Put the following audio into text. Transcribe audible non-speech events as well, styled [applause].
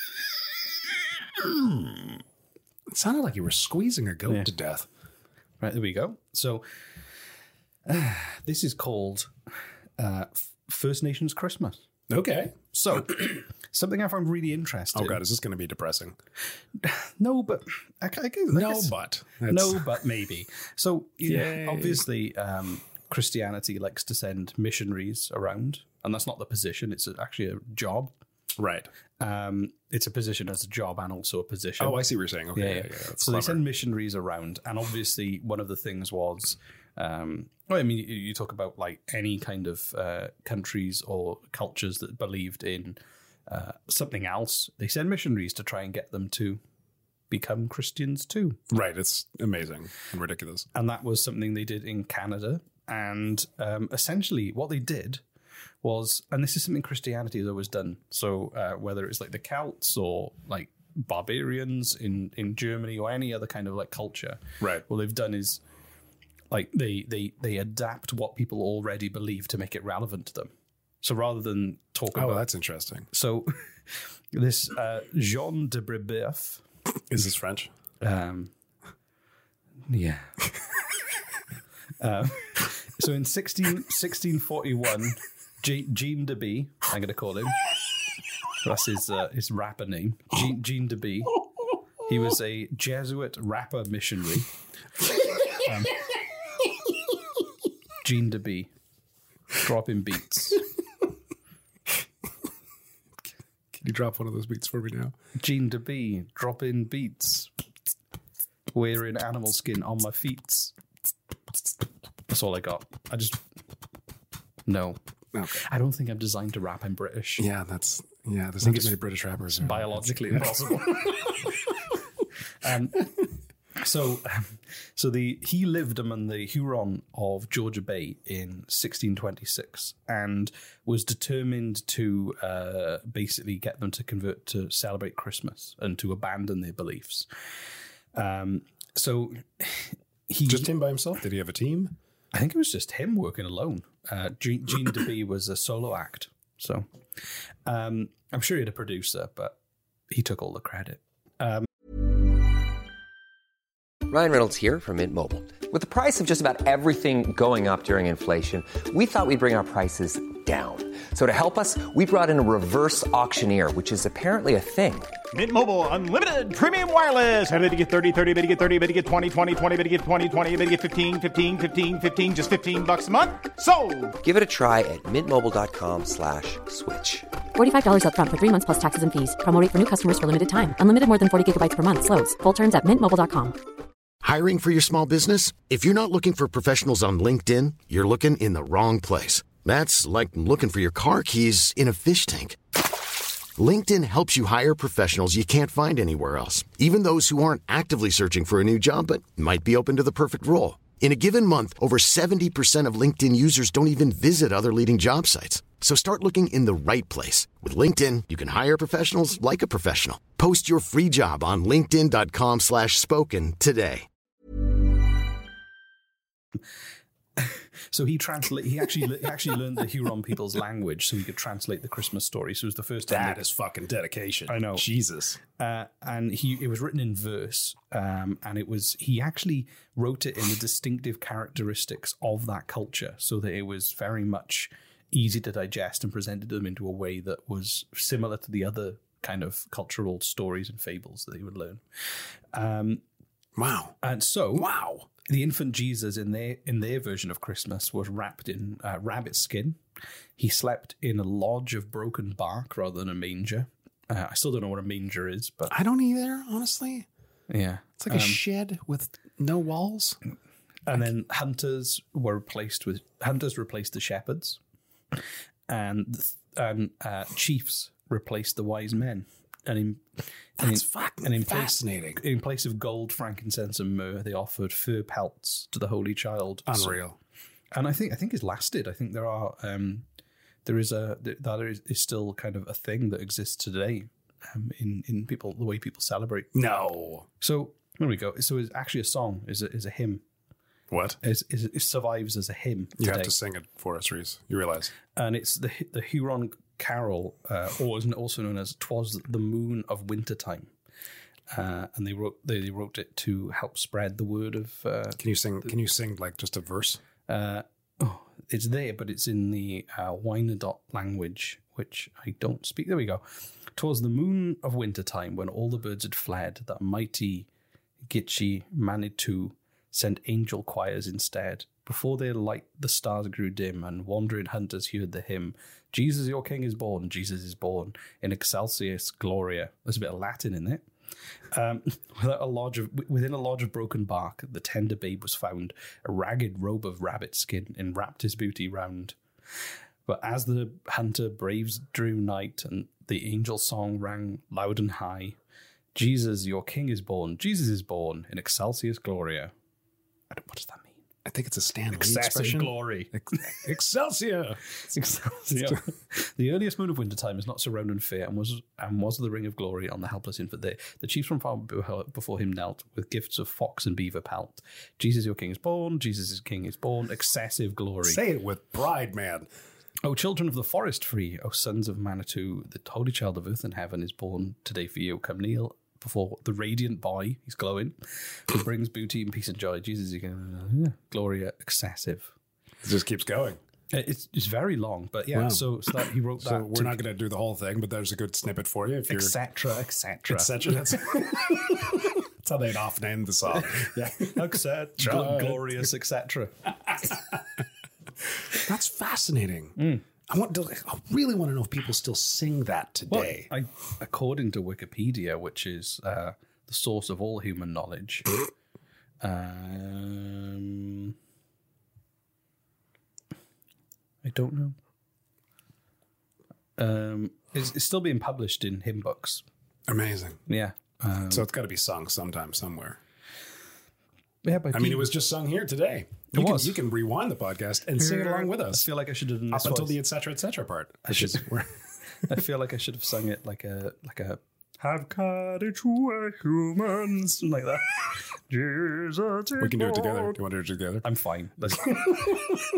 It sounded like you were squeezing a goat to death. Right, there we go. So [sighs] uh, this is called uh, F- First Nations Christmas. Okay. So [clears throat] something I found really interesting. Oh god, is this going to be depressing? No, but I, ca- I guess, I No, guess- but no, but maybe. So you [laughs] Yay. know, obviously, um, Christianity likes to send missionaries around, and that's not the position. It's actually a job. right. Um, it's a position as a job and also a position. Oh, I see what you're saying. Okay, yeah, yeah, that's so they clever. send missionaries around, and obviously one of the things was, um, well, I mean, you, you talk about like any kind of uh, countries or cultures that believed in uh, something else. They send missionaries to try and get them to become Christians too, Right. It's amazing and ridiculous. and that was something they did in Canada. And um, essentially, what they did was, and this is something Christianity has always done. So uh, whether it's like the Celts or like barbarians in in Germany or any other kind of like culture, Right. What they've done is like they they they adapt what people already believe to make it relevant to them. So rather than talk Oh, about that's interesting. so [laughs] this uh, Jean de Brebeuf, Is this French? um, yeah. Um, so in 16, 1641, Je- Jean de B, I'm going to call him. That's his, uh, his rapper name, Jean, Jean de B. He was a Jesuit rapper missionary. Um, Jean de B, dropping beats. Can you drop one of those beats for me now? Jean de B, dropping beats. Wearing animal skin on my feet. That's all I got. I just. No. Okay. I don't think I'm designed to rap. I'm British. Yeah, that's yeah. There's not as many British rappers. who- Biologically impossible. [laughs] um, so, um, so the he lived among the Huron of Georgia Bay in 1626 and was determined to uh, basically get them to convert to celebrate Christmas and to abandon their beliefs. Um, so he [laughs] Just him by himself? Did he have a team? I think it was just him working alone. Uh, Gene, [coughs] Gene DeBee was a solo act, so um, I'm sure he had a producer, but he took all the credit. Ryan Reynolds here from Mint Mobile. With the price of just about everything going up during inflation, we thought we'd bring our prices down. So to help us, we brought in a reverse auctioneer, which is apparently a thing. Mint Mobile unlimited premium wireless. Ready to get 30, 30, bit to get 30, bit to get 20, 20, 20, bit to get 20, 20, bit to get 15, 15, 15, 15 just 15 bucks a month. So, Give it a try at mintmobile.com slash switch. $45 upfront for three months plus taxes and fees. Promo rate for new customers for limited time. Unlimited more than 40 gigabytes per month. Slows. Full terms at mintmobile.com. Hiring for your small business? If you're not looking for professionals on LinkedIn, you're looking in the wrong place. That's like looking for your car keys in a fish tank. LinkedIn helps you hire professionals you can't find anywhere else, even those who aren't actively searching for a new job but might be open to the perfect role. In a given month, over 70% of LinkedIn users don't even visit other leading job sites. So start looking in the right place. With LinkedIn, you can hire professionals like a professional. Post your free job on linkedin.com/spoken slash spoken today. So he translate. He actually he actually learned the Huron people's language, so he could translate the Christmas story. So it was the first time. That they- is fucking dedication. I know. Jesus. uh, and he it was written in verse, um, and it was he actually wrote it in the distinctive characteristics of that culture, so that it was very much easy to digest and presented them into a way that was similar to the other kind of cultural stories and fables that they would learn. Um, Wow. and so, wow, the infant Jesus in their in their version of Christmas was wrapped in uh, rabbit skin. He slept in a lodge of broken bark rather than a manger. Uh, I still don't know what a manger is, but I don't either, honestly. yeah, It's like a shed with no walls. and then hunters were replaced with hunters replaced the shepherds, and th- and uh, chiefs replaced the wise men. And in and in, That's fucking and in place, fascinating. in place of gold, frankincense, and myrrh, they offered fur pelts to the holy child. Unreal. and I think I think it's lasted. I think there are um, there is a that is, is still kind of a thing that exists today um, in in people the way people celebrate. No. So there we go. So it's actually a song is a, is a hymn. What? Is, is it survives as a hymn You today, have to sing it for us, Reese. You realize? and it's the the Huron Carol, uh, or isn't it also known as "Twas the Moon of Wintertime." Uh, and they wrote they, they wrote it to help spread the word of uh, Can you sing? Can you sing like just a verse? uh, oh, it's there, but it's in the uh, Wynodot language, which I don't speak. There we go. Twas the moon of winter time when all the birds had fled, that mighty Gitche Manitou sent angel choirs instead. Before their light, the stars grew dim, and wandering hunters heard the hymn, Jesus your King is born, Jesus is born, in excelsis gloria. There's a bit of Latin in it. Um, [laughs] without a lodge of, within a lodge of broken bark, the tender babe was found, a ragged robe of rabbit skin, and wrapped his booty round. But as the hunter braves drew night, and the angel song rang loud and high, Jesus, your king is born, Jesus is born, in excelsis gloria. I don't, what does that mean? I think it's a Stan Lee Excessive expression. glory. [laughs] Ex- Excelsior. Excelsior. the earliest moon of winter time is not surrounded in fear and was and was the ring of glory on the helpless infant there. The chiefs from far beh- before him knelt with gifts of fox and beaver pelt. Jesus your king is born, Jesus is king is born, excessive glory. Say it with pride, man. O children of the forest free, O sons of Manitou, the holy child of earth and heaven is born today for you. Come kneel before the radiant boy, he's glowing, who brings booty and peace and joy. Jesus is king, Gloria excessive. It just keeps going. Uh, It's, it's very long, but yeah. Wow. So, [laughs] so that he wrote that. So we're to- not going to do the whole thing, but there's a good snippet for you if you're etc. etc. etc. That's, [laughs] that's how they'd often end [laughs] the song. Yeah, etc. glorious [laughs] etc. that's fascinating. Mm. I want to. I really want to know if people still sing that Well, today. I, according to Wikipedia, which is uh, the source of all human [laughs] knowledge, um, I don't know. Um, it's, it's still being published in hymn books. Amazing. Yeah. Um, So it's got to be sung sometime somewhere. yeah, but I mean, it was just sung here today. It you was. Can, you can rewind the podcast and sing it along with us I feel like I should have done up this until twice. the etc. etc. part. I should. [laughs] I feel like I should have sung it like a like a have courage, we humans, something like that. Jesus, We can do it together. Do you want to do it together? I'm fine. [laughs] Let's